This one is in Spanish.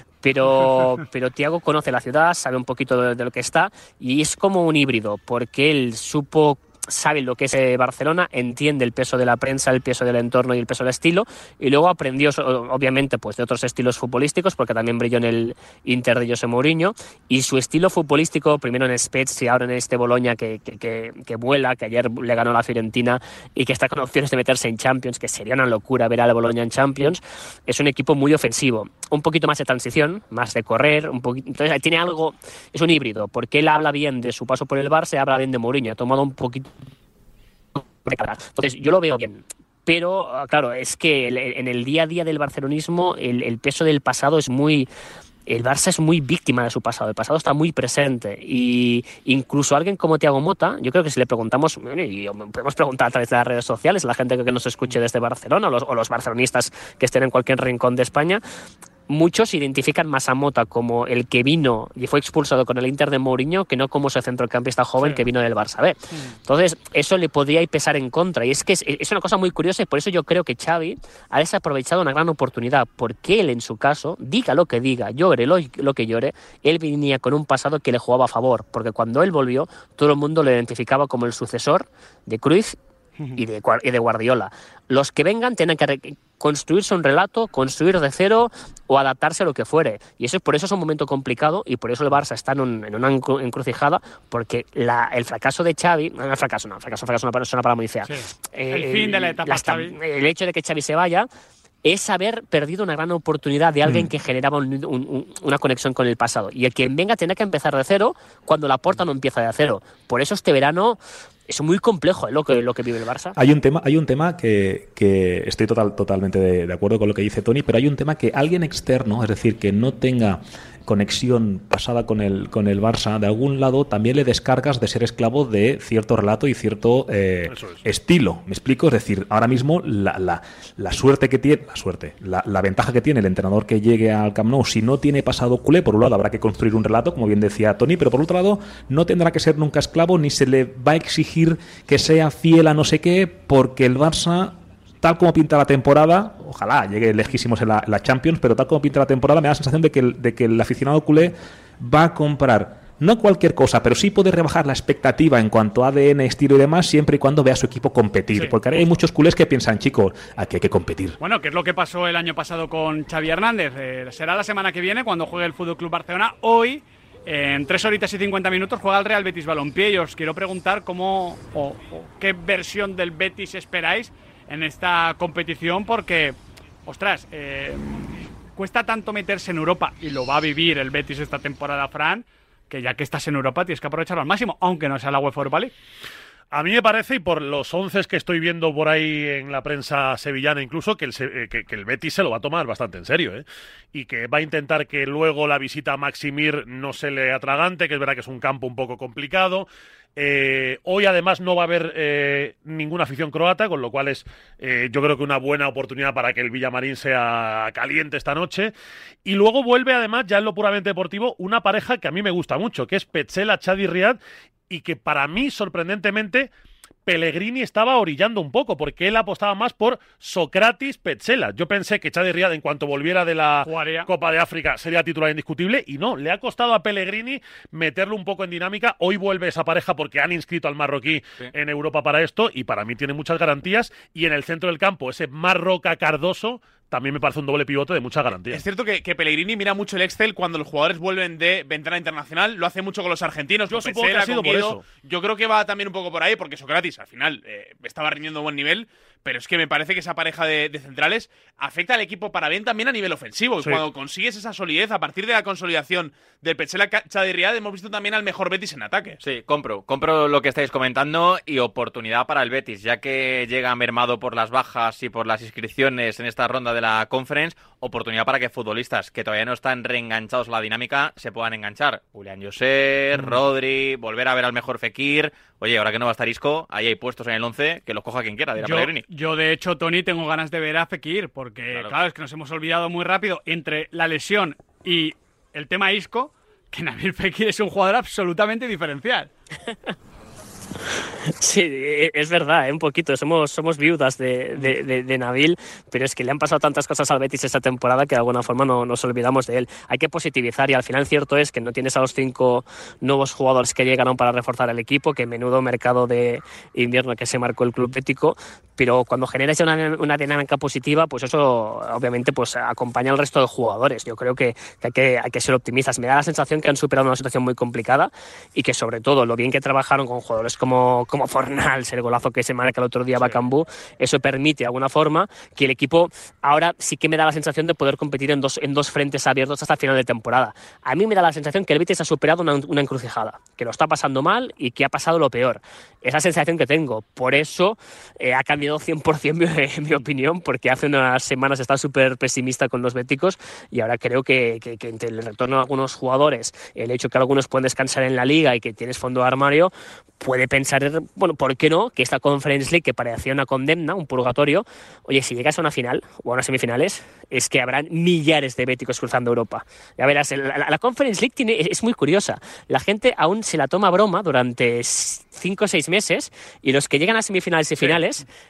Pero, pero Tiago conoce la ciudad, sabe un poquito de, de lo que está y es como un híbrido, porque él supo sabe lo que es eh, Barcelona, entiende el peso de la prensa, el peso del entorno y el peso del estilo, y luego aprendió obviamente pues de otros estilos futbolísticos, porque también brilló en el Inter de José Mourinho, y su estilo futbolístico, primero en Spezia y ahora en este Boloña que, que, que- vuela, que ayer le ganó a la Fiorentina y que está con opciones de meterse en Champions, que sería una locura ver al Boloña en Champions, es un equipo muy ofensivo, un poquito más de transición, más de correr, un poquito, entonces tiene algo, es un híbrido, porque él habla bien de su paso por el Barça habla bien de Mourinho, ha tomado un poquito entonces, yo lo veo bien. Pero, ah, claro, es que en el día a día del barcelonismo el, el peso del pasado es muy... El Barça es muy víctima de su pasado, el pasado está muy presente. Y incluso alguien como Thiago Mota, yo creo que si le preguntamos, y podemos preguntar a través de las redes sociales, la gente que nos escuche desde Barcelona o los, o los barcelonistas que estén en cualquier rincón de España, muchos identifican más a Mota como el que vino y fue expulsado con el Inter de Mourinho que no como ese centrocampista joven que vino del Barça B. Entonces, eso le podría pesar en contra. Y es que es, es una cosa muy curiosa y por eso yo creo que Xavi ha desaprovechado una gran oportunidad. Porque él, en su caso, diga lo que diga, llore lo, lo que llore, él venía con un pasado que le jugaba a favor. Porque cuando él volvió, todo el mundo lo identificaba como el sucesor de Cruyff y de, y de Guardiola. Los que vengan tienen que construirse un relato, construir de cero o adaptarse a lo que fuere. Y eso por eso es un momento complicado y por eso el Barça está en, un- en una encru- encrucijada porque la- el fracaso de Xavi, no, el fracaso no, el fracaso, fracaso es una persona para muy fea. El fin de la etapa esta- Xavi. el hecho de que Xavi se vaya es haber perdido una gran oportunidad de alguien Mm. que generaba un- un- un- una conexión con el pasado. Y el que venga tiene que empezar de cero cuando la puerta no empieza de cero. Por eso este verano es muy complejo ¿eh? lo, que, lo que vive el Barça. Hay un tema, hay un tema que, que estoy total, totalmente de, de acuerdo con lo que dice Tony, pero hay un tema que alguien externo, es decir, que no tenga conexión pasada con el, con el Barça, de algún lado también le descargas de ser esclavo de cierto relato y cierto eh, estilo. ¿Me explico? Es decir, ahora mismo la, la- la suerte que tiene, la suerte, la, la ventaja que tiene el entrenador que llegue al Camp Nou, si no tiene pasado culé, por un lado habrá que construir un relato, como bien decía Tony, pero por otro lado no tendrá que ser nunca esclavo ni se le va a exigir que sea fiel a no sé qué, porque el Barça tal como pinta la temporada, ojalá llegue lejísimos en la, en la Champions, pero tal como pinta la temporada, me da la sensación de que, el, de que el aficionado culé va a comprar no cualquier cosa, pero sí puede rebajar la expectativa en cuanto a ADN, estilo y demás, siempre y cuando vea a su equipo competir. Porque hay muchos culés que piensan, chicos, aquí hay que competir. Bueno, que es lo que pasó el año pasado con Xavi Hernández. Eh, será la semana que viene cuando juegue el Fútbol Club Barcelona. Hoy, eh, en 3 horitas y 50 minutos, juega el Real Betis Balompié. Y os quiero preguntar cómo o, o qué versión del Betis esperáis en esta competición, porque, ostras, eh, cuesta tanto meterse en Europa y lo va a vivir el Betis esta temporada, Fran, que ya que estás en Europa tienes que aprovecharlo al máximo, aunque no sea la UEFA Europa. A mí me parece, y por los once que estoy viendo por ahí en la prensa sevillana incluso, que el, eh, que el Betis se lo va a tomar bastante en serio, ¿eh? Y que va a intentar que luego la visita a Maximir no se le atragante, que es verdad que es un campo un poco complicado. Eh, hoy además no va a haber eh, ninguna afición croata, con lo cual es eh, yo creo que una buena oportunidad para que el Villamarín sea caliente esta noche. Y luego vuelve además, ya en lo puramente deportivo, una pareja que a mí me gusta mucho, que es Petzela, Chadi Riad, y que para mí, sorprendentemente, Pellegrini estaba orillando un poco, porque él apostaba más por Socrates Petzela. Yo pensé que Chadi Riad, en cuanto volviera de la Copa de África, sería titular indiscutible, y no, le ha costado a Pellegrini meterlo un poco en dinámica. Hoy vuelve esa pareja porque han inscrito al marroquí en Europa para esto, y para mí tiene muchas garantías. Y en el centro del campo, ese Marroca Cardoso también me parece un doble pivote de muchas garantías. Es cierto que, que Pellegrini mira mucho el Excel cuando los jugadores vuelven de ventana internacional. Lo hace mucho con los argentinos. Yo supongo que ha sido por eso. Yo creo que va también un poco por ahí, porque Socrates al final eh, estaba rindiendo buen nivel. Pero es que me parece que esa pareja de, de centrales afecta al equipo para bien también a nivel ofensivo. Y cuando consigues esa solidez, a partir de la consolidación del Petzela Chadi Riad, hemos visto también al mejor Betis en ataque. Sí, compro. Compro lo que estáis comentando y oportunidad para el Betis, ya que llega mermado por las bajas y por las inscripciones en esta ronda de la Conference. Oportunidad para que futbolistas que todavía no están reenganchados a la dinámica se puedan enganchar. Julián José, Rodri, volver a ver al mejor Fekir. Oye, ahora que no va a estar Isco, ahí hay puestos en el 11 que los coja quien quiera, dirá Yo, Pellegrini. Yo, de hecho, Tony, tengo ganas de ver a Fekir, porque, claro. es que nos hemos olvidado muy rápido entre la lesión y el tema Isco, que Nabil Fekir es un jugador absolutamente diferencial. Sí, e- es verdad, ¿eh? un poquito. Somos, somos viudas de, de, de- de Nabil, pero es que le han pasado tantas cosas al Betis esta temporada que de alguna forma no nos olvidamos de él. Hay que positivizar y al final cierto es que no tienes a los cinco nuevos jugadores que llegaron para reforzar el equipo, que menudo mercado de invierno que se marcó el club bético, pero cuando generas una, una dinámica positiva, pues eso obviamente pues acompaña al resto de jugadores. Yo creo que, que hay, que hay que ser optimistas. Me da la sensación que han superado una situación muy complicada y que sobre todo lo bien que trabajaron con jugadores como, como Fornals, el golazo que se marca el otro día Bacambú, eso permite de alguna forma que el equipo ahora sí que me da la sensación de poder competir en dos, en dos frentes abiertos hasta final de temporada. A mí me da la sensación que el Betis ha superado una, una encrucijada, que lo está pasando mal y que ha pasado lo peor. Esa sensación que tengo. Por eso eh, ha cambiado 100% mi, mi opinión, porque hace unas semanas estaba súper pesimista con los béticos y ahora creo que, que, que entre el retorno de algunos jugadores, el hecho que algunos pueden descansar en la liga y que tienes fondo de armario, puede pensar, bueno, ¿por qué no? Que esta Conference League, que parecía una condemna, un purgatorio, oye, si llegas a una final o a unas semifinales, es que habrán millares de béticos cruzando Europa. Ya verás, la, la- la Conference League tiene, es muy curiosa. La gente aún se la toma a broma durante 5 o 6 meses y los que llegan a semifinales y finales...